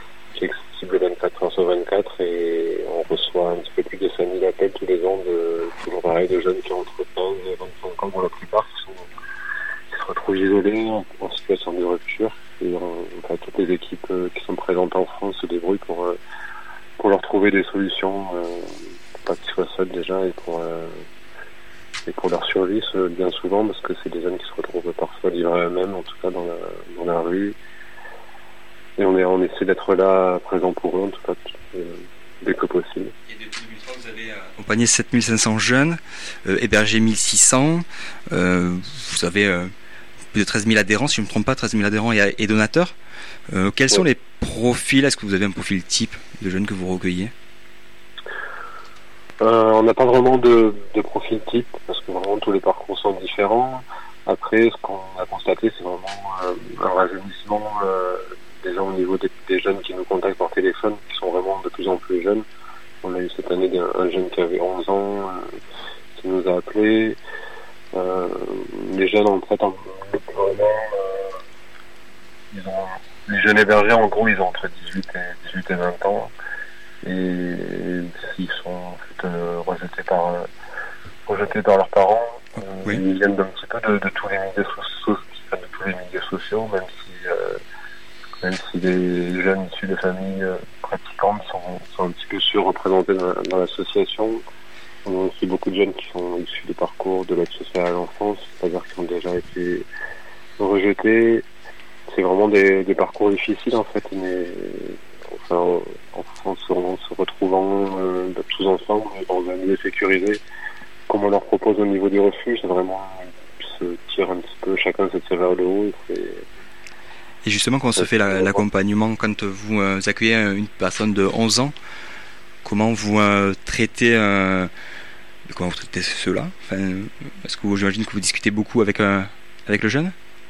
qui est accessible 24 heures sur 24 et on reçoit un petit peu plus de de jeunes qui ont entre 15 et 25 ans pour la plupart qui, sont, qui se retrouvent isolés en, en situation de rupture. Et euh, bah, toutes les équipes euh, qui sont présentes en France se débrouillent pour, euh, pour leur trouver des solutions, euh, pour pas qu'ils soient seuls déjà et pour, euh, et pour leur survie ce- bien souvent parce que c'est des jeunes qui se retrouvent parfois livrés à eux-mêmes, en tout cas dans la, dans la rue. Et on, est, on essaie d'être là, présent pour eux, en tout cas, euh, dès que possible. accompagné 7500 jeunes, euh, hébergé 1600, euh, vous avez euh, plus de 13 000 adhérents, si je ne me trompe pas, 13 000 adhérents et, et donateurs. Euh, quels sont les profils Est-ce que vous avez un profil type de jeunes que vous recueillez Euh, on n'a pas vraiment de, de profil type parce que vraiment tous les parcours sont différents. Après, ce qu'on a constaté, c'est vraiment euh, un rajeunissement euh, déjà au niveau des, des jeunes qui nous contactent par téléphone, qui sont vraiment de plus en plus jeunes. On a eu cette année un, un jeune qui avait 11 ans euh, qui nous a appelé. Euh, les jeunes en fait, en- vraiment, euh, ils ont- les jeunes hébergés en gros, ils ont entre 18 et 18 et 20 ans et s'ils sont en fait, euh, rejetés par euh, rejetés par leurs parents, euh, ils viennent d'un petit peu de, de tous les milieux sociaux, de tous les milieux sociaux, même si euh, même si les jeunes issus de familles euh, pratiquantes sont, sont un petit peu surreprésentés dans, la- dans l'association. On a aussi beaucoup de jeunes qui sont issus de parcours de l'aide sociale à l'enfance, c'est-à-dire qui ont déjà été rejetés. C'est vraiment des, des parcours difficiles en fait, mais enfin, en, en se, en se retrouvant euh, tous ensemble dans un milieu sécurisé, comme on leur propose au niveau du refuge, c'est vraiment se tire un petit peu, chacun se tire vers le haut. et c'est- Et justement, comment se fait la- l'accompagnement quand vous euh, accueillez une personne de 11 ans Comment vous euh, traitez euh, comment vous traitez cela enfin, Est-ce que vous- j'imagine que vous discutez beaucoup avec euh, avec le jeune